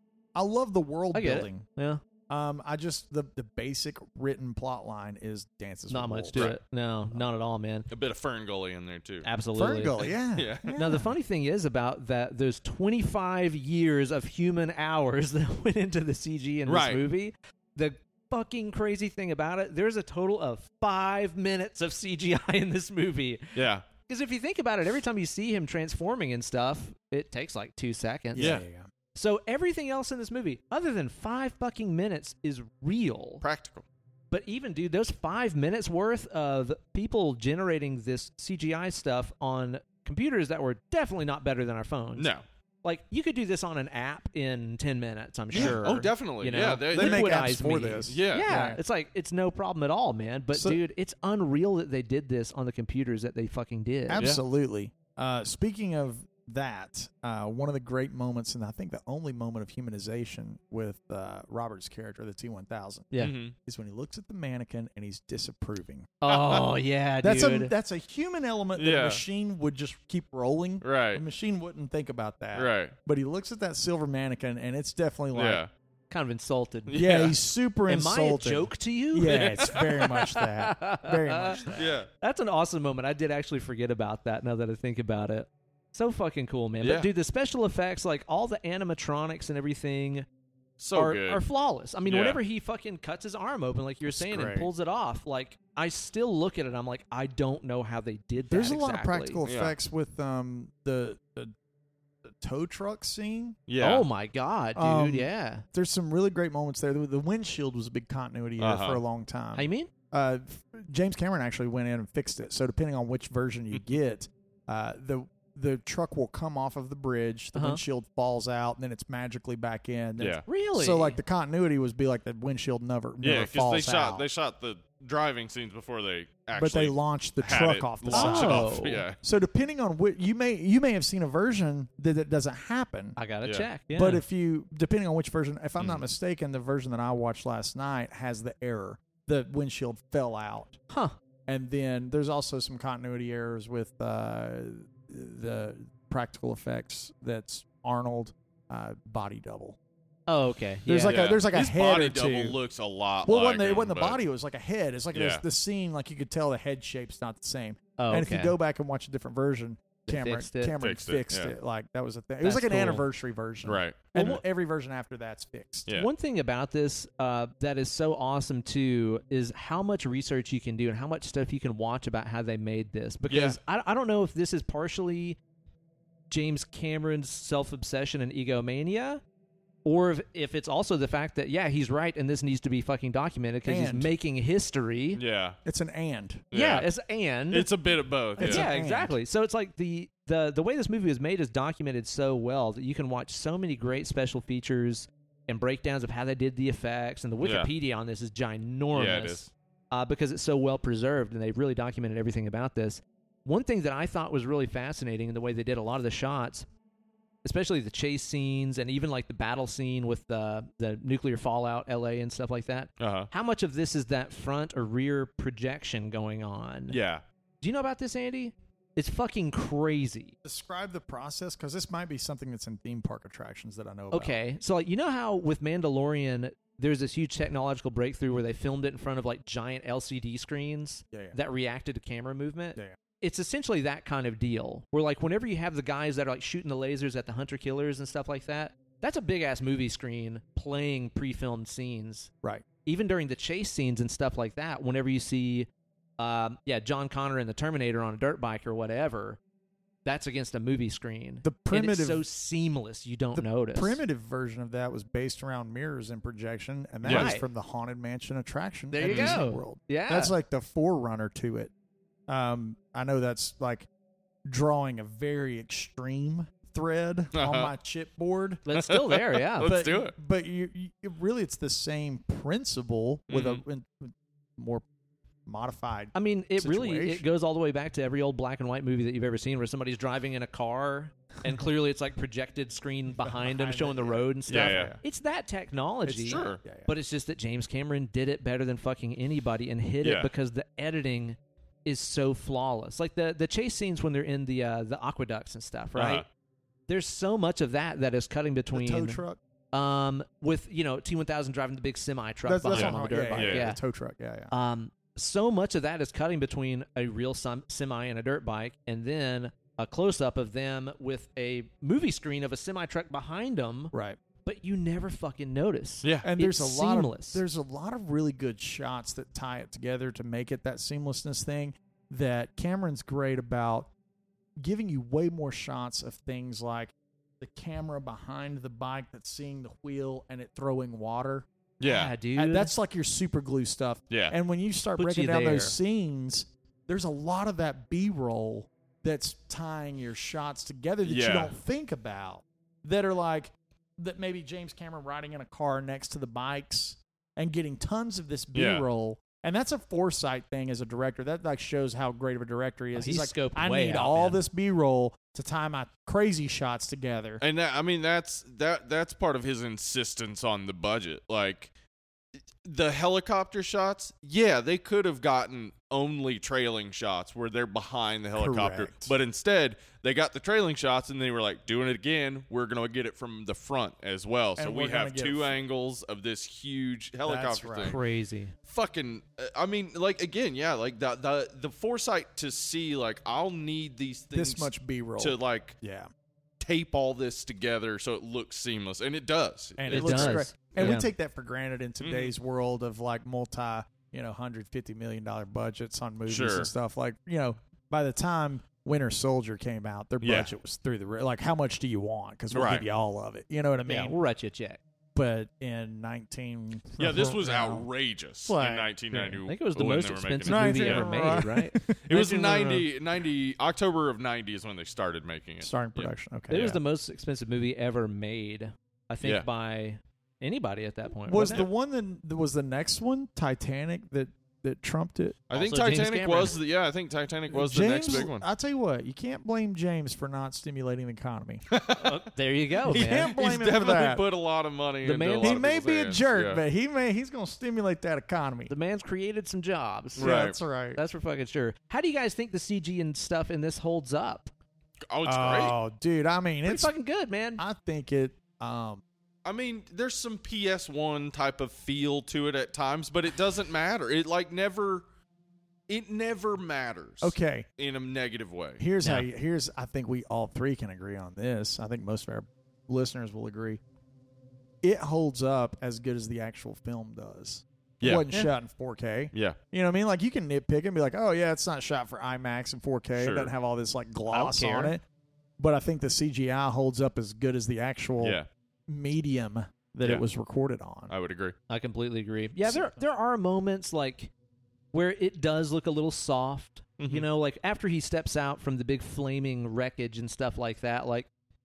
I love the world I get building. it. Yeah, Um, I just the the basic written plot line is dances. not with much to Wolves. it. No, not at all, man. A bit of Fern Gully in there too. Absolutely. Ferngully, yeah. Yeah. Now the funny thing is about that those 25 years of human hours that went into the CG in Right. this movie. The fucking crazy thing about it, there's a total of 5 minutes of CGI in this movie. Yeah. Cuz if you think about it, every time you see him transforming and stuff, it takes like 2 seconds. Yeah. So everything else in this movie other than 5 fucking minutes is real. Practical. But even dude, those five minutes worth of people generating this CGI stuff on computers that were definitely not better than our phones. No. like you could do this on an app in ten minutes. I'm sure. Oh, definitely. You know? Yeah, they- They make Liquidize apps me. for this. Yeah. Yeah, it's like it's no problem at all, man. But So- dude, it's unreal that they did this on the computers that they fucking did. Absolutely. Uh, speaking of that, uh, one of the great moments, and I think the only moment of humanization with uh, Robert's character, the T one thousand, yeah. Mhm. is when he looks at the mannequin and he's disapproving. Oh yeah, That's dude. a that's a human element that Yeah. a machine would just keep rolling. Right. A machine wouldn't think about that. Right. But he looks at that silver mannequin and it's definitely like, yeah. yeah, kind of insulted. Yeah. he's super Am I a insulted. joke to you? Yeah, it's very much that. Very much that. Yeah. That's an awesome moment. I did actually forget about that now that I think about it. So fucking cool, man. Yeah. But dude, the special effects, like all the animatronics and everything So are, good. are flawless. I mean, Yeah. whenever he fucking cuts his arm open, like you're saying, great. and pulls it off, like I still look at it, I'm like, I don't know how they did that. There's a lot of exactly. practical Yeah. effects with um the, the the tow truck scene. yeah. Oh my god, dude, Um, yeah. There's some really great moments there. The, the windshield was a big continuity error Uh-huh. for a long time. How you mean? uh, f- James Cameron actually went in and fixed it. So depending on which version you get, uh, the the truck will come off of the bridge, the Uh-huh. windshield falls out, and then it's magically back in. then Yeah. it's- Really? So like the continuity was be like the windshield never, never Yeah, because falls they shot out, they shot the driving scenes before they actually but they launched the had truck it off the launch side. it off. Oh. Yeah. So depending on what you may you may have seen a version that, that doesn't happen. I gotta Yeah. check. Yeah. But if you, depending on which version, if I'm not Mhm. mistaken, the version that I watched last night has the error. The windshield fell out. Huh. And then there's also some continuity errors with uh, the practical effects that's Arnold uh, body double. Oh, okay. There's yeah. like Yeah. a there's like a His head body or double two. looks a lot well, it like wasn't, the, him, it wasn't the but- body. It was like a head. It's like Yeah. there's the scene. Like you could tell the head shape's not the same. oh, And if you okay. go back and watch a different version, They Cameron fixed it. Cameron Fixed fixed, it, yeah. it. Like that was a thing. It was That's like an cool. anniversary version, Right. And Well, every version after that's fixed. Yeah. One thing about this uh, that is so awesome too is how much research you can do and how much stuff you can watch about how they made this. Because I, I don't know if this is partially James Cameron's self obsession and egomania, or if, if it's also the fact that yeah he's right and this needs to be fucking documented because he's And. making history. Yeah. It's an and. Yeah, it's and It's a bit of both. Mm-hmm. It's yeah. yeah, a- exactly. So it's like the the the way this movie was made is documented so well that you can watch so many great special features and breakdowns of how they did the effects, and the Yeah. Wikipedia on this is ginormous. Yeah, it is. Uh, because it's so well preserved and they've really documented everything about this. One thing that I thought was really fascinating in the way they did a lot of the shots, especially the chase scenes and even like the battle scene with the the nuclear fallout LA and stuff like that. Uh huh. How much of this is that front or rear projection going on? Yeah. Do you know about this, Andy? It's fucking crazy. Describe the process because this might be something that's in theme park attractions that I know about. Okay, so like you know how with Mandalorian, there's this huge technological breakthrough where they filmed it in front of like giant LCD screens Yeah, yeah. that reacted to camera movement. Yeah, yeah. It's essentially that kind of deal where like whenever you have the guys that are like shooting the lasers at the hunter killers and stuff like that, that's a big ass movie screen playing pre-filmed scenes. Right. Even during the chase scenes and stuff like that, whenever you see, um, yeah, John Connor and the Terminator on a dirt bike or whatever, that's against a movie screen. And The it's primitive- so seamless you don't the notice. primitive version of that was based around mirrors and projection, and that Yeah. was Right. from the Haunted Mansion attraction There at you Disney go. World. Yeah. That's like the forerunner to it. Um, I know that's like drawing a very extreme thread Uh-huh. on my chipboard. That's still there, yeah. Let's but, do it. But you, you really, it's the same principle with Mm-hmm. a in- with more modified. I mean, it really it Situation. goes all the way back to every old black and white movie that you've ever seen, where somebody's driving in a car and clearly it's like projected screen behind them, Behind showing it, the yeah. road and stuff. yeah. It's that technology, It's sure. Yeah, yeah. but it's just that James Cameron did it better than fucking anybody and hit Yeah. it because the editing is so flawless. Like the the chase scenes when they're in the uh, the aqueducts and stuff, right? Uh-huh. There's so much of that that is cutting the between tow truck. um with you know T1000 driving the big semi truck That's, behind that's him what on I'm- the dirt yeah, bike. yeah, yeah. the tow truck. Yeah, yeah. Um, so much of that is cutting between a real sem- semi and a dirt bike, and then a close up of them with a movie screen of a semi truck behind them, right. but you never fucking notice. Yeah. and It's there's a lot seamless. of there's a lot of really good shots that tie it together to make it that seamlessness thing that Cameron's great about giving you way more shots of things like the camera behind the bike that's seeing the wheel and it throwing water. Yeah. dude. And Uh, that's like your super glue stuff. Yeah. And when you start Puts breaking you down there. those scenes, there's a lot of that B roll that's tying your shots together that Yeah. you don't think about. That are like that maybe James Cameron riding in a car next to the bikes and getting tons of this B Yeah. roll. And that's a foresight thing as a director. That like shows how great of a director he Oh, is. he's like, scoped I way need out, all man." this B roll to tie my crazy shots together. And that, I mean that's that that's part of his insistence on the budget. Like the helicopter shots, yeah, they could have gotten only trailing shots where they're behind the helicopter, Correct. but instead they got the trailing shots and they were like doing it again. We're gonna get it from the front as well, so And we we're gonna have get two it- angles of this huge helicopter right. thing. crazy. fucking uh, i mean like again yeah like the the, the foresight to see like i'll need these things This much B roll. to like yeah. tape all this together so it looks seamless and it Mm-hmm. does and It it, looks does. great. And Yeah. we take that for granted in today's world of like multi, you know, hundred fifty million dollar budgets on movies Sure. and stuff. Like, you know, by the time Winter Soldier came out, their Yeah. budget was through the roof. Like, how much do you want? Because we'll Right. give you all of it. You know what I mean? yeah, we'll write you a check. but in nineteen, yeah this was you know, outrageous Like- in I 1990 think it was the when most they were making expensive it. it. movie No, I ever think you're made, right? it was 90 1990 90 october of 90 is when they started making it starting Yeah. production. Okay, It yeah. was the most expensive movie ever made, I think, Yeah. by anybody at that point. was wasn't the it? one that that was the next one Titanic that that trumped it. i think Also James titanic Cameron. was the yeah i think titanic was the next James, big one I tell you what, you can't blame James for not stimulating the economy. uh, there you go, He man. can't blame he's him for definitely that. put a lot of money The into man- a lot He of may people's be a hands. jerk, Yeah. but he may he's gonna stimulate that economy. The man's created some jobs. Right. That's right. That's for fucking sure. How do you guys think the CG and stuff in this holds up? oh it's great oh, dude. I mean, Pretty it's. fucking good, man. I think it. Um, I mean, there's some PS1 type of feel to it at times, but it doesn't matter. It like never it never matters. okay. In a negative way. Here's how. You, here's. I think we all three can agree on this. I think most of our listeners will agree. It holds up as good as the actual film does. It wasn't shot in 4K. Yeah. You know what I mean? Like you can nitpick and be like, "Oh yeah, it's not shot for IMAX and 4K. Sure. It doesn't have all this like gloss care. on it." But I think the CGI holds up as good as the actual Yeah. medium that Yeah. Uh, it was recorded on. I would agree. I completely agree. Yeah, there there are moments like where it does look a little soft. You know, like after he steps out from the big flaming wreckage and stuff like that. Like,